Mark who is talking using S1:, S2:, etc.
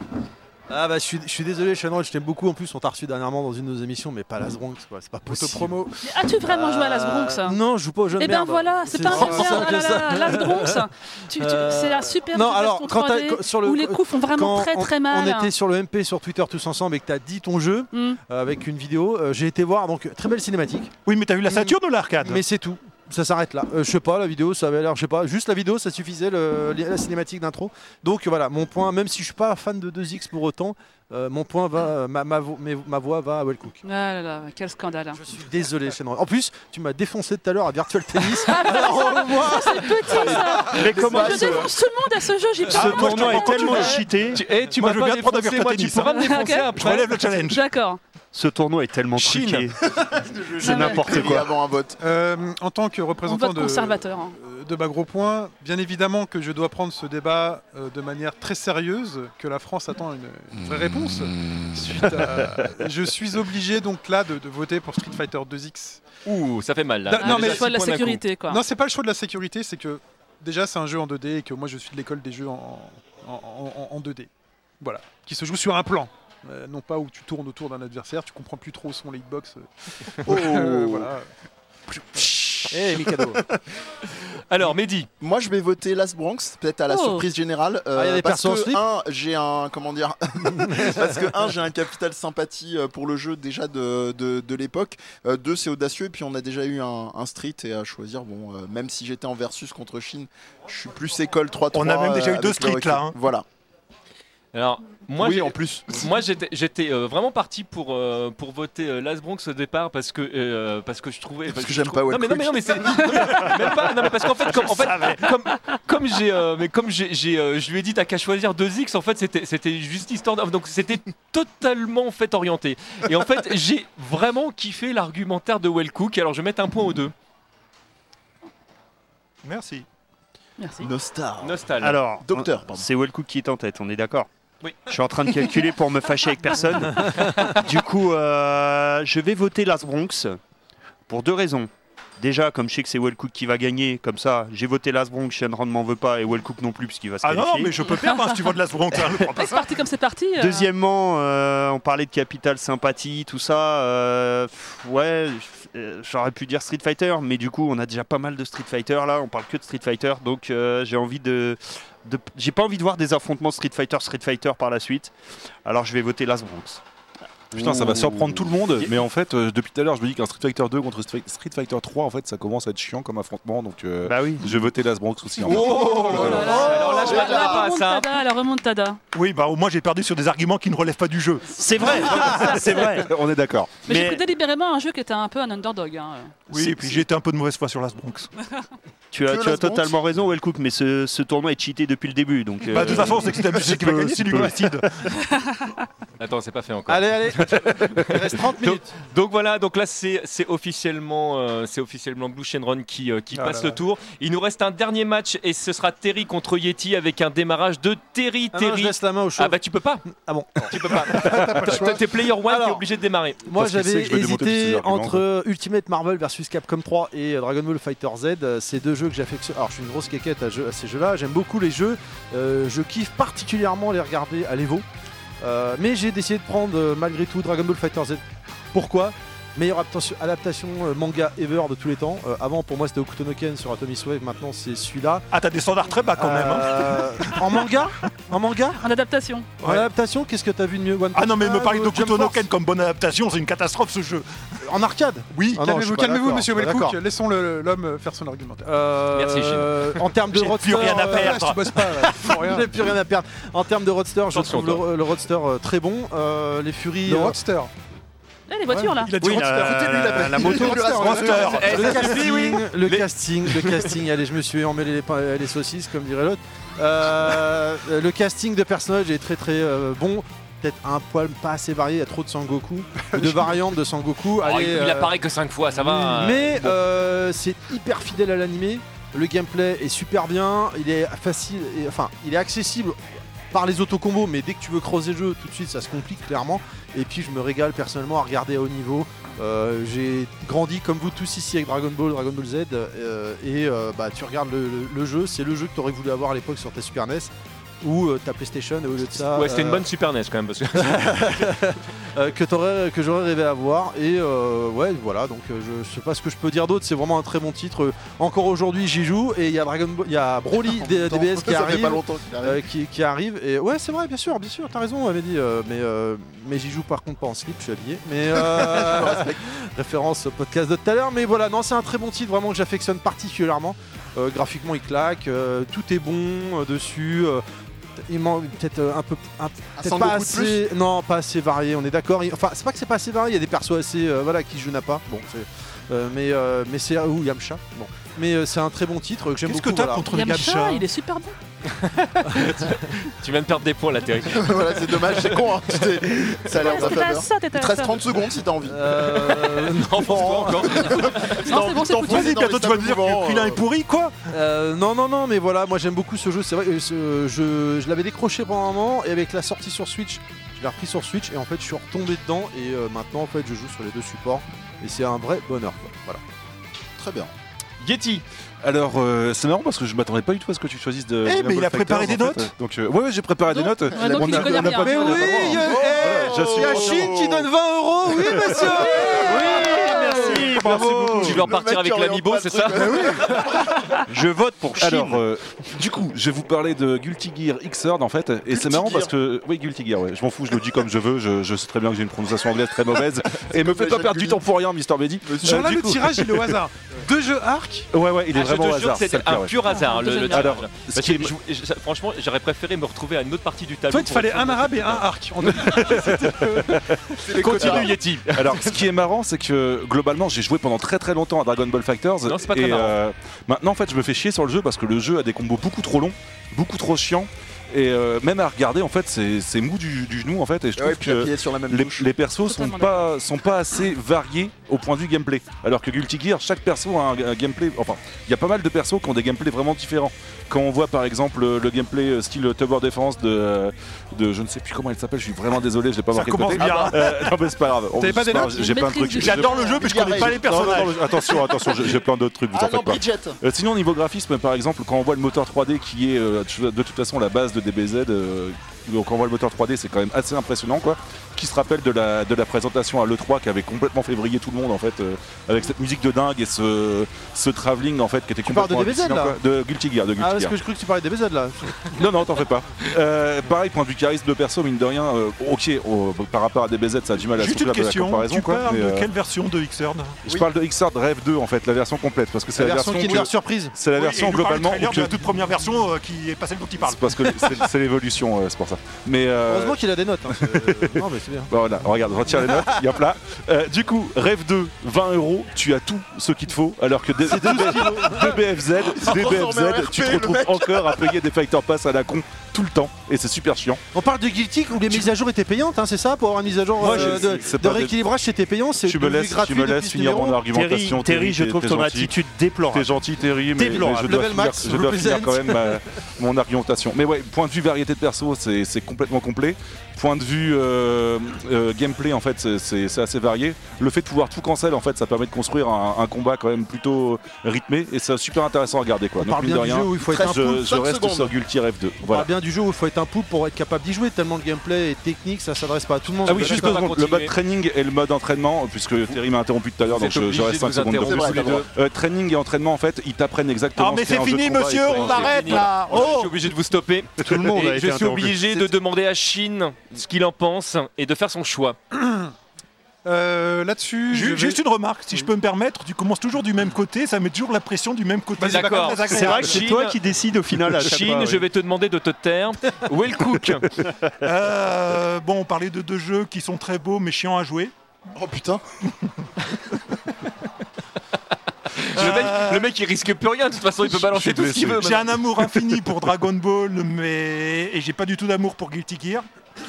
S1: Ah bah je suis, je suis désolé Shenron, je t'aime beaucoup en plus on t'a reçu dernièrement dans une de nos émissions mais pas Las Bronx quoi, c'est pas possible. promo.
S2: Mais As-tu vraiment joué à Las Bronx hein
S1: Non, je joue pas au jeu de
S2: Eh ben
S1: merde.
S2: voilà, c'est pas un jeu
S1: aussi
S2: de merde,
S1: simple
S2: ah
S1: que
S2: là
S1: ça.
S2: là, Las Bronx. Tu- tu-
S1: Euh,
S2: C'est la super
S1: non,
S2: vitesse
S1: alors,
S2: contre
S1: quand t'as-
S2: 3D,
S1: quand- sur le-
S2: où les coups font vraiment
S1: Quand
S2: Ah très
S1: on-
S2: très mal. hein.
S1: On était sur le MP sur Twitter tous ensemble et que t'as dit ton jeu
S2: Hmm.
S1: euh, avec une vidéo, euh, j'ai été voir donc très belle cinématique, Mm.
S3: Oui, mais t'as vu la Saturne ou l'arcade
S1: mais c'est tout. Ça s'arrête là. Euh, je sais pas, la vidéo, ça avait l'air, je sais pas, juste la vidéo, ça suffisait, le- la cinématique d'intro. Donc voilà, mon point, même si je suis pas fan de 2X pour autant, euh, mon point va, euh, ma, ma, vo- mes- ma voix va à Wellcook.
S2: Ah là là, quel scandale. hein.
S1: Je suis désolé, Shenron. En plus, tu m'as défoncé tout à l'heure à Virtual Tennis.
S2: Ah, C'est petit ça
S4: Mais comment
S2: Je défonce tout le monde à ce jeu, j'y
S4: ce
S2: parle.
S3: moi,
S4: tournoi
S3: je te
S4: est
S3: prends quand
S4: tellement
S3: tu veux.
S4: cheaté.
S5: Tu, eh, tu
S3: Moi,
S5: m'as
S3: je veux
S5: pas
S3: bien te prendre
S5: défoncé,
S3: un
S5: moi, tu
S3: tennis,
S5: pourras
S2: hein.
S5: me défoncer
S2: Ok.
S3: Je
S5: après.
S3: relève le challenge.
S2: D'accord.
S4: Ce tournoi est tellement
S3: Chine.
S4: truqué.
S6: J'ai
S4: C'est
S2: ouais.
S4: n'importe
S6: prié
S4: quoi.
S6: avant un vote.
S7: Euh, en tant que
S2: On
S7: représentant
S2: vote
S7: de,
S2: conservateur. hein.
S7: euh, de Bagro Point, bien évidemment que je dois prendre ce débat euh, de manière très sérieuse, que la France attend une, une vraie réponse. Suite à- je suis obligé donc là de, de voter pour Street Fighter 2X.
S5: Ouh, ça fait mal là.
S7: Non,
S5: Ah,
S2: Ah,
S7: non,
S2: mais
S5: déjà,
S2: le choix de la
S5: six points d'un coup.
S2: sécurité, quoi.
S7: Non, c'est pas le choix de la sécurité, c'est que déjà c'est un jeu en 2D et que moi je suis de l'école des jeux en, en- en- en 2D. Voilà, qui se joue sur un plan. Euh, non pas où tu tournes autour d'un adversaire, tu comprends plus trop son hitbox.
S6: Oh.
S7: Euh, voilà.
S1: Eh, Mikado.
S5: Alors, Mehdi,
S6: Moi, je vais voter Las Bronx, peut-être à la
S2: Oh.
S6: surprise générale. euh,
S1: Ah, il y a des
S6: parce
S1: persos
S6: que,
S1: en slip
S6: un, j'ai un. Comment dire Parce que, un, j'ai un capital sympathie euh, pour le jeu déjà de, de, de l'époque. Euh, deux, c'est audacieux. Et puis, on a déjà eu un, un street. Et à choisir, bon, euh, même si j'étais en versus contre Chine, je suis plus école 3-3.
S3: On a même déjà eu
S6: avec
S3: deux
S6: le
S3: streets,
S6: recul.
S3: là, hein.
S6: Voilà.
S5: alors, moi,
S6: oui,
S5: j'ai-
S6: en plus.
S5: Moi j'étais- j'étais euh, vraiment parti pour, euh, pour voter euh, Las Bronx au départ parce que, euh, parce que je trouvais.
S6: Parce que
S5: je
S6: j'aime
S5: trouve-
S6: pas
S5: Non mais, non, mais, non, mais c'est. non, mais- même pas, non, mais parce qu'en fait, comme, en fait, comme, comme j'ai. euh, mais comme j'ai, j'ai, euh, je lui ai dit, t'as qu'à choisir 2X, en fait, c'était, c'était juste histoire. d'- Donc c'était totalement en fait orienté. Et en fait, j'ai vraiment kiffé l'argumentaire de Well Cook. Alors je vais mettre un point aux deux.
S3: Merci.
S2: Merci.
S6: Nostar.
S5: Nostal.
S4: Alors,
S6: Docteur, pardon.
S4: c'est Wellcook qui est en tête, on est d'accord
S5: Oui.
S4: Je suis en train de calculer pour me fâcher avec personne. du coup, euh, je vais voter Las Bronx pour deux raisons. Déjà, comme je sais que c'est Wellcook qui va gagner, comme ça, j'ai voté Las Bronx, Shenron m'en veut pas et Wellcook non plus, puisqu'il va se
S3: Ah
S4: qualifier.
S3: non, mais je peux perdre hein, si tu vois de Las Bronx. hein, je prends pas
S2: C'est
S3: ça.
S2: parti comme c'est parti. euh,
S4: Deuxièmement, euh, on parlait de capital sympathie, tout ça. euh, pff, ouais, euh, j'aurais pu dire Street Fighter, mais du coup, on a déjà pas mal de Street Fighter là. On parle que de Street Fighter, donc euh, j'ai envie de, de- j'ai pas envie de voir des affrontements Street Fighter Street Fighter par la suite. Alors, je vais voter Las Bronx.
S8: Putain, ça va surprendre tout le monde, mais en fait, euh, depuis tout à l'heure, je me dis qu'un Street Fighter 2 contre Street Street Fighter 3, en fait, ça commence à être chiant comme affrontement, donc euh,
S4: Bah oui.
S8: je vais voter Las Bronx aussi. hein. en fait.
S3: Oh
S2: oh là là.
S5: Alors là, je
S2: La
S5: m'attendais pas à ça.
S2: remontada, la remontada.
S3: Oui, bah au moins j'ai perdu sur des arguments qui ne relèvent pas du jeu.
S4: C'est vrai. c'est vrai.
S8: On est d'accord.
S2: Mais, j'ai
S4: Mais-
S2: pris délibérément un jeu qui était un peu un underdog. hein.
S3: Oui, et puis j'ai été un peu de mauvaise foi sur Las Bronx.
S4: Tu as,
S6: Que
S4: tu as
S6: Las Bronx
S4: totalement raison, Wellcook, mais ce, ce tournoi est cheaté depuis le début, donc.
S3: Bah, de toute
S4: euh,
S3: façon, c'est que c'est la musique qui va
S4: peu,
S3: gagner, c'est du
S4: peu.
S3: Glacide.
S5: Attends, c'est pas fait encore.
S1: allez, allez. Il reste 30
S5: Donc,
S1: minutes.
S5: donc voilà, donc là c'est c'est officiellement, euh, c'est officiellement Blue Shenron qui, euh, qui
S3: Ah
S5: passe
S3: là
S5: le tour. Il nous reste un dernier match et ce sera Terry contre Yeti avec un démarrage de Terry
S1: Ah non,
S5: Terry.
S1: je laisse la main au chauve.
S5: Ah bah tu peux pas.
S1: Ah bon.
S5: Tu peux pas. T'es- T'es player one, t'es
S1: Alors.
S5: obligé de démarrer.
S1: Moi
S8: Parce qu'il
S1: j'avais
S8: sait que je vais démonter tous ces
S1: hésité
S8: arguments,
S1: entre euh, Ultimate Marvel versus Capcom 3 et euh, Dragon Ball Fighter Z, euh, ces deux jeux que j'affectionne. Alors je suis une grosse quéquette à, jeu- à ces jeux-là, j'aime beaucoup les jeux, euh, je kiffe particulièrement les regarder à l'Evo, Euh, mais j'ai décidé de prendre euh, malgré tout Dragon Ball Fighter Z. Pourquoi Meilleure adaptation, adaptation, euh, manga ever de tous les temps. Euh, avant pour moi c'était Okutonoken sur Atomic Wave, maintenant c'est celui-là.
S3: Ah, t'as des standards très bas quand même. hein.
S1: Euh, en manga En manga
S2: En adaptation.
S1: En
S3: Ouais.
S1: adaptation, qu'est-ce que t'as vu de mieux One
S3: Ah non, mais
S1: Punch
S3: me
S1: Man
S3: parler
S1: ou
S3: de
S1: Jump
S3: Kuto no Ken
S1: Force
S3: comme bonne adaptation, c'est une catastrophe ce jeu.
S1: En arcade
S3: Oui.
S1: Ah non, je suis
S7: calmez-vous,
S1: pas
S7: calmez-vous,
S1: d'accord,
S7: monsieur
S1: je suis pas
S7: Wellcook.
S1: d'accord.
S7: Laissons le- l'homme faire son argumentaire.
S1: Euh,
S5: Merci,
S1: En termes de
S3: J'ai plus
S1: roadster,
S3: rien à
S1: euh,
S3: perdre.
S7: tu bosses pas, là, pour rien.
S1: J'ai plus rien à perdre. En termes de roadster, je
S5: Attention,
S1: trouve le, le roadster euh, très bon. Euh, les Furies.
S7: Le
S1: euh, Ah.
S7: roadster.
S2: Eh, les voitures, là.
S3: Il a dit
S4: Oui,
S3: Roadster.
S4: la, la, moto.
S6: Roadster,
S3: Roadster.
S5: Eh,
S1: le
S5: ça
S1: casting,
S5: suffit, oui.
S1: le
S5: Les-
S1: casting, le casting. Allez, je me suis emmêlé les, pains- les saucisses, comme dirait l'autre. Euh, le casting de personnages est très très euh, bon. Peut-être un poil pas assez varié. Il y a trop de Sangoku, ou de variantes de Sangoku.
S5: Oh,
S1: Allez,
S5: il, il
S1: euh,
S5: apparaît que 5 fois, ça va. euh,
S1: Mais
S5: bon.
S1: euh, c'est hyper fidèle à l'animé. Le gameplay est super bien. Il est facile, et- enfin, il est accessible par les autocombos, mais dès que tu veux creuser le jeu, tout de suite, ça se complique clairement. Et puis, je me régale personnellement à regarder à haut niveau. Euh, J'ai grandi comme vous tous ici avec Dragon Ball, Dragon Ball Z, euh, et euh, bah, tu regardes le, le- le jeu. C'est le jeu que tu aurais voulu avoir à l'époque sur ta Super NES ou euh, ta PlayStation et au lieu de ça
S5: ouais, c'était une
S1: euh,
S5: bonne Super NES quand même parce que
S1: euh, que t'aurais- que j'aurais rêvé avoir et euh, ouais voilà donc euh, je, je sais pas ce que je peux dire d'autre c'est vraiment un très bon titre Euh, encore aujourd'hui j'y joue et il y a Dragon Ball- il y a Broly
S6: En
S1: D-
S6: même temps,
S1: DBS qui
S6: Ça fait pas
S1: arrive
S6: longtemps qu'il arrive.
S1: euh, qui, qui arrive et ouais c'est vrai bien sûr bien sûr t'as raison avait dit mais euh, mais j'y joue par contre pas en slip je suis habillé mais euh, référence au podcast de tout à l'heure mais voilà non c'est un très bon titre vraiment que j'affectionne particulièrement Euh, graphiquement il claque euh, tout est bon euh, dessus euh, il manque peut-être euh, un peu un
S6: Un
S1: Peut-être
S6: Sangoku
S1: pas
S6: de plus.
S1: assez, non, pas assez varié, on est d'accord. Il- Enfin, c'est pas que c'est pas assez varié, il y a des persos assez, euh, voilà, qui je n'a pas. Bon, c'est- Euh, mais euh, mais c'est ou Yamcha. Bon. Mais euh, c'est un très bon titre que j'aime
S3: Qu'est-ce
S1: beaucoup.
S3: que t'as
S1: voilà.
S3: contre les
S2: Yamcha,
S3: Gamcha
S2: il est super bon.
S5: Tu viens de perdre des points là, Terry.
S6: voilà, c'est dommage, c'est con. hein. Tu t'es- Ah, Ça a l'air de la faveur. Il te reste 30 secondes si t'as envie.
S1: Euh,
S5: Non, pense pas encore.
S2: Non, c'est bon, c'est foutu.
S6: Vas-y,
S3: Vas-y,
S6: dans
S3: bientôt
S6: les
S3: tu vas
S6: salles
S3: me dire oh,
S6: de couvent,
S3: que Krillin
S6: euh.
S3: est pourri, quoi
S1: Euh, non, non, non, mais voilà, moi j'aime beaucoup ce jeu. C'est vrai, euh, ce- je, je l'avais décroché pendant un moment et avec la sortie sur Switch, je l'ai repris sur Switch et en fait je suis retombé dedans et euh, maintenant en fait je joue sur les deux supports et c'est un vrai bonheur. quoi. Voilà.
S6: Très bien.
S8: Yeti Alors, euh, c'est marrant parce que je m'attendais pas du tout à ce que tu choisisses de.
S3: Eh,
S8: Dragon
S3: mais il
S8: Ball
S3: a préparé
S8: Fighters,
S3: des
S8: en fait. Donc, euh, ouais, ouais, j'ai préparé des
S2: Donc,
S8: notes.
S2: ouais, donc il connaît rien. Mais
S8: dit, on
S1: il y
S8: n'a pas
S1: a- eh,
S8: Oh, j'assume.
S1: il y a donne 20 euros, oui monsieur
S4: merci, bravo.
S5: Tu veux en
S6: Le
S5: partir
S6: mec
S5: avec
S6: qui oriente
S5: l'amibo,
S6: pas le
S5: c'est
S6: truc,
S5: ça
S6: ouais.
S4: Je vote pour Chine.
S8: Alors, euh, du coup, je vais vous parler de Guilty Gear Xrd en fait, et c'est marrant
S6: Gear.
S8: parce que oui, Guilty Gear, ouais, je m'en fous, je le dis comme je veux, Euh, je, je sais très bien que j'ai une prononciation anglaise très mauvaise, et me fais pas perdre du temps pour rien, Mister Beddy.
S7: Genre
S8: Euh,
S7: là,
S8: du
S7: le
S8: coup-
S7: tirage, il est au hasard. Deux jeux arc.
S8: Ouais, ouais, il est
S5: Ah, je
S8: vraiment au
S5: te jure
S8: hasard.
S5: que c'était
S8: c'est le
S5: un
S8: pire, ouais.
S5: pur hasard le, le
S2: Alors,
S5: tirage.
S8: ce
S5: Parce
S8: qui
S5: que
S8: est-
S5: je- je- ça- franchement, j'aurais préféré me retrouver à une autre partie du tableau.
S7: Toi, il te
S5: pour
S7: fallait
S5: être sûr
S7: un
S5: que
S7: arabe et
S5: c'était
S7: un
S5: pas-
S7: arc. En-
S6: C'est les
S5: Continue
S6: quotas.
S5: Yeti.
S8: Alors, ce qui est marrant, c'est que globalement, j'ai joué pendant très très longtemps à Dragon Ball Fighters.
S5: Non, c'est pas très
S8: et
S5: marrant.
S8: euh, maintenant, en fait, je me fais chier sur le jeu parce que le jeu a des combos beaucoup trop longs, beaucoup trop chiants. Et euh, même à regarder, en fait, c'est c'est mou du, du genou, en fait. Et je trouve
S6: Ouais, puis
S8: que
S6: appuyer sur la même
S8: les,
S6: touche.
S8: les persos sont
S2: Totalement
S8: pas, sont pas assez variés au point de vue gameplay. Alors que Guilty Gear, chaque perso a un, un gameplay. Enfin, il y a pas mal de persos qui ont des gameplays vraiment différents. Quand on voit par exemple le, le gameplay euh, style Tower Defense de, euh, de. Je ne sais plus comment elle s'appelle, je suis vraiment désolé, je l'ai pas
S3: Ça
S8: marqué de
S3: commence
S8: côté.
S3: bien.
S8: Euh, non, mais c'est pas grave. On-
S7: T'avais pas
S8: c'est
S7: des
S8: grave,
S2: notes
S8: J'ai plein de
S2: Maîtrise
S8: trucs.
S2: du
S8: j'ai-
S2: jeu.
S3: J'adore le jeu, mais je connais pas les
S8: Non, non,
S3: personnages.
S8: non, non, attention, attention, j'ai j'ai plein d'autres trucs, vous
S6: Ah
S8: en
S6: non,
S8: faites pas.
S6: Bridget
S8: Euh, sinon, niveau graphisme, par exemple, quand on voit le moteur 3D qui est euh, de toute façon la base de DBZ, euh, donc quand on voit le moteur 3D, c'est quand même assez impressionnant, quoi. Qui se rappelle de la, de la présentation à l'E3 qui avait complètement février tout le monde, en fait, euh, avec cette musique de dingue et ce, ce travelling, en fait, qui était
S1: Tu parles de
S8: complètement.
S1: DBZ,
S8: hallucinant,
S1: là
S8: quoi. De Guilty Gear, de Guilty
S1: Ah parce
S8: Gear.
S1: que je crois que tu parlais des BZ là.
S8: Non, non, t'en fais pas. Euh, pareil, point de vue charisme de perso, mine de rien, euh, ok, oh, par rapport à DBZ, ça a du mal à
S3: Juste
S8: souffler la
S3: une
S8: la
S3: question,
S8: comparaison,
S3: tu
S8: quoi.
S3: parles
S8: mais,
S3: de
S8: euh,
S3: quelle version de Xrd
S8: Je parle de XR Drive 2, en fait, la version complète, parce que c'est
S1: La
S8: la,
S1: version
S8: version
S1: Kinder
S8: que-
S1: Surprise.
S8: C'est la version globalement où
S3: de
S8: que-
S3: la toute première version euh, qui est passée dont il parle.
S8: C'est parce que c'est- c'est l'évolution, euh, c'est pour ça. Mais euh,
S1: Heureusement qu'il a des notes. hein, parce que- non mais c'est bien.
S8: bah voilà, regarde, retire les notes, il y a plat. Euh, du coup, Rêve 2, 20 euros, tu as tout ce qu'il te faut, alors que des, BFZ,
S6: transformé en RP,
S8: tu te
S6: le
S8: retrouves
S6: mec.
S8: encore à payer des Fighter Pass à la con tout le temps, et c'est super chiant.
S1: On parle de Guilty où les mises à jour étaient payantes, hein, c'est ça Pour avoir une mise à jour
S8: Moi,
S1: euh,
S8: je-
S1: de,
S8: c'est
S1: de
S8: pas des-
S1: rééquilibrage, c'était payant, c'est
S8: Tu me
S1: devenu
S8: laisses, tu
S1: gratuit
S8: me
S1: depuis
S8: laisses
S1: ce
S8: finir
S1: numéro.
S8: mon
S4: Terry,
S8: argumentation.
S4: Terry, je
S8: t'es
S4: trouve ton
S8: gentil.
S4: attitude déplorable.
S8: T'es gentil Terry, mais, mais je
S4: Déplorable.
S8: dois,
S1: Level
S8: finir,
S1: max,
S8: je dois finir
S1: represent.
S8: quand même ma- mon argumentation. Mais ouais, point de vue variété de perso, c'est c'est complètement complet. Point de vue euh, euh, gameplay, en fait, c'est- c'est c'est assez varié. Le fait de pouvoir tout cancel, en fait, ça permet de construire un, un combat quand même plutôt euh, rythmé et c'est super intéressant à regarder quoi.
S1: On parle
S8: mine
S1: bien
S8: de
S1: du
S8: rien,
S1: jeu où il faut être
S6: Très
S1: un
S8: je,
S6: poule,
S8: je
S6: cinq
S8: reste
S6: secondes.
S8: sur Guilty Rêve 2.
S1: On parle
S8: Voilà.
S1: bien du jeu où il faut être un poule pour être capable d'y jouer, tellement le gameplay est technique, ça s'adresse pas à tout le monde.
S8: Ah oui,
S5: Voilà,
S8: juste
S5: on
S8: deux
S5: va
S8: secondes. Le mode
S5: continuer.
S8: training et le mode entraînement, puisque Terry m'a interrompu tout à l'heure,
S5: Vous
S8: donc
S5: êtes
S8: je,
S5: obligés
S8: je reste
S5: de
S8: 5
S5: nous
S8: secondes de plus.
S5: interrompre tous les deux.
S8: Euh, training et entraînement, en fait, ils t'apprennent exactement.
S3: Ah mais
S8: ce qu'est
S3: c'est
S8: un jeu de
S3: fini
S8: combat et
S3: monsieur,
S8: comment
S3: on
S8: c'est
S3: arrête
S5: fini.
S3: là
S5: Je
S3: Oh
S5: suis obligé de vous stopper.
S4: Tout le monde a
S5: Et
S4: été
S5: je suis
S4: interrompu.
S5: obligé de demander à Shin ce qu'il en pense et de faire son choix.
S7: Euh, Là-dessus, je
S3: hein. Ju-
S7: vais-
S3: Juste une remarque, si je peux me permettre, tu commences toujours du même côté, ça met toujours la pression du même côté.
S5: Vas-y, d'accord.
S3: pas très
S4: Bah, C'est vrai
S3: agréable.
S4: que c'est
S5: Chine-
S4: toi qui décides au final à chaque
S5: Shin,
S4: fois,
S5: je
S4: ouais.
S5: vais te demander de te taire. Où est le cook
S3: Euh, bon, on parlait de deux jeux qui sont très beaux mais chiants à jouer.
S6: Oh putain.
S5: le, mec, le mec, il risque plus rien. De toute façon, il peut balancer tout ce qu'il veut.
S3: J'ai un amour infini pour Dragon Ball, mais et j'ai pas du tout d'amour pour Guilty Gear.